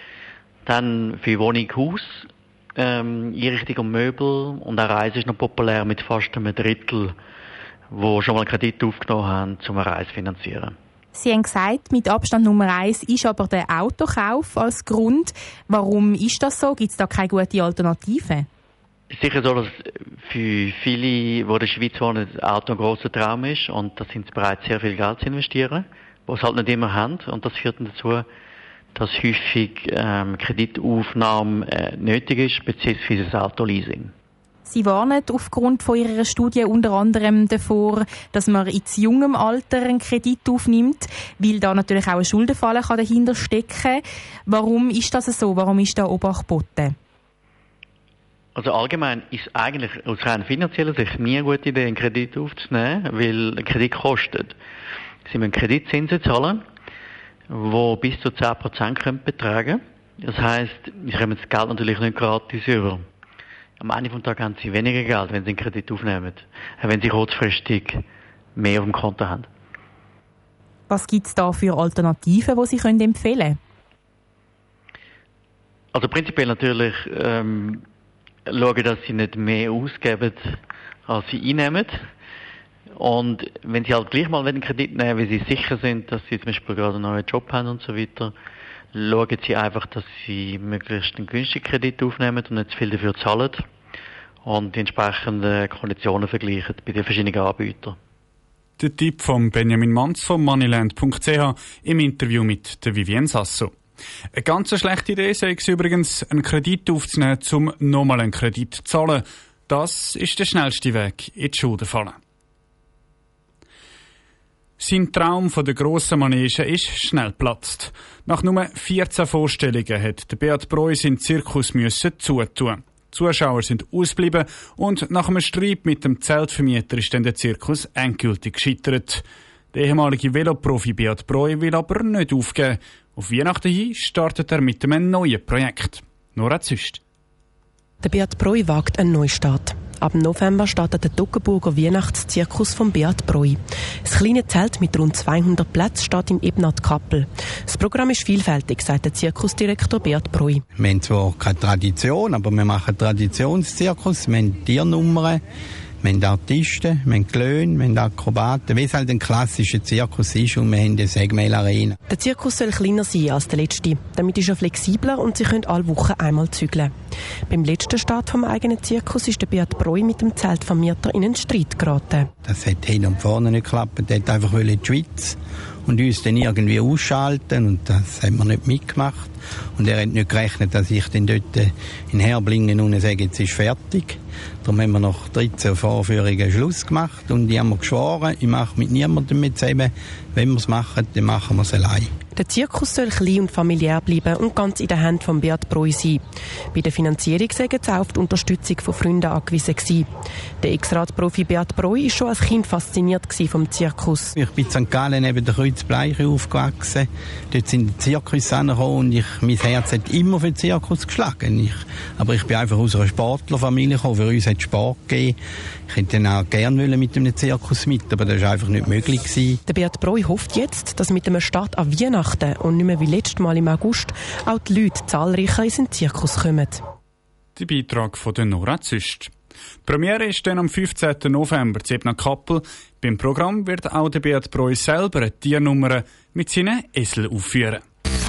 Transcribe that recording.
Dann für Wohnung, Haus, ähm, Einrichtung und Möbel und auch Reise ist noch populär mit fast einem Drittel, die schon mal einen Kredit aufgenommen haben, um eine Reise zu finanzieren. Sie haben gesagt, mit Abstand Nummer eins ist aber der Autokauf als Grund. Warum ist das so? Gibt es da keine gute Alternative? Sicher so, dass für viele, die in der Schweiz wohnen, das Auto ein grosser Traum ist und da sind sie bereit, sehr viel Geld zu investieren, was sie halt nicht immer haben und das führt dann dazu, dass häufig ähm, Kreditaufnahme äh, nötig ist, beziehungsweise das Autoleasing. Sie warnen aufgrund von Ihrer Studie unter anderem davor, dass man in jungem Alter einen Kredit aufnimmt, weil da natürlich auch ein Schuldenfall dahinter stecken kann. Warum ist das so? Warum ist da Obacht geboten? Also allgemein ist eigentlich aus rein finanzieller Sicht nie eine gute Idee, einen Kredit aufzunehmen, weil ein Kredit kostet. Sie müssen Kreditzinsen zahlen, die bis zu 10% können betragen Das heisst, Sie kommen das Geld natürlich nicht gratis über. Am Ende des Tages haben Sie weniger Geld, wenn Sie einen Kredit aufnehmen, wenn Sie kurzfristig mehr auf dem Konto haben. Was gibt es da für Alternativen, die Sie können empfehlen können? Also prinzipiell natürlich ähm, schauen, dass sie nicht mehr ausgeben, als sie einnehmen. Und wenn sie halt gleich mal einen Kredit nehmen, weil sie sicher sind, dass sie zum Beispiel gerade einen neuen Job haben und so weiter, schauen sie einfach, dass sie möglichst einen günstigen Kredit aufnehmen und nicht zu viel dafür zahlen und die entsprechenden Konditionen vergleichen bei den verschiedenen Anbietern. Der Tipp von Benjamin Manz von moneyland.ch im Interview mit der Vivienne Sasso. Eine ganz schlechte Idee sei es übrigens, einen Kredit aufzunehmen, um nochmal einen Kredit zu zahlen. Das ist der schnellste Weg in die Schulden fallen. Sein Traum von der grossen Manege ist schnell platzt. Nach nur 14 Vorstellungen hat der Beat Breu seinen Zirkus müssen zutun. Die Zuschauer sind ausgeblieben und nach einem Streit mit dem Zeltvermieter ist dann der Zirkus endgültig gescheitert. Der ehemalige Veloprofi Beat Breu will aber nicht aufgeben. Auf Weihnachten hin startet er mit einem neuen Projekt. Nora Züst. Der Beat Breu wagt einen Neustart. Ab November startet der Duckenburger Weihnachtszirkus von Beat Breu. Das kleine Zelt mit rund 200 Plätzen steht im Ebnat Kappel. Das Programm ist vielfältig, sagt der Zirkusdirektor Beat Breu. Wir haben zwar keine Tradition, aber wir machen Traditionszirkus. Wir haben Tiernummern. Wir haben Artisten, wir haben Klöne, wir haben Akrobaten, wie es halt ein klassischer Zirkus ist und wir haben eine Segmail-Arena. Der Zirkus soll kleiner sein als der letzte. Damit ist er flexibler und sie können alle Wochen einmal zügeln. Beim letzten Start vom eigenen Zirkus ist der Beat Breu mit dem Zeltvermieter in einen Streit geraten. Das hat hin und vorne nicht geklappt. Der hat einfach in die Schweiz und uns dann irgendwie ausschalten und das haben wir nicht mitgemacht. Und er hat nicht gerechnet, dass ich dann dort in Herblingen und sage, jetzt ist fertig. Darum haben wir nach 13 Vorführungen Schluss gemacht und die haben wir geschworen, ich mache mit niemandem mehr zusammen. Wenn wir es machen, dann machen wir es allein. Der Zirkus soll klein und familiär bleiben und ganz in der Hand von Beat Breu sein. Bei der Finanzierung sei auch auf die Unterstützung von Freunden angewiesen gewesen. Der Ex-Radprofi Beat Breu war schon als Kind fasziniert vom Zirkus. Ich bin in St. Gallen neben der Kreuzbleiche aufgewachsen. Dort sind die Zirkus angekommen und ich, mein Herz hat immer für den Zirkus geschlagen. Ich, aber ich bin einfach aus einer Sportlerfamilie gekommen. Für uns hat Sport gegeben. Ich hätte dann auch gerne mit einem Zirkus mit, aber das war einfach nicht möglich. Gewesen. Der Beat Breu hofft jetzt, dass mit dem Start an Weihnachten und nicht mehr wie letztes Mal im August auch die Leute zahlreicher in den Zirkus kommen. Der Beitrag von der Nora Züst. Die Premiere ist dann am 15. November zu Ebner Kappel. Beim Programm wird auch der Beat Breu selber eine Tiernummer mit seinen Esel aufführen.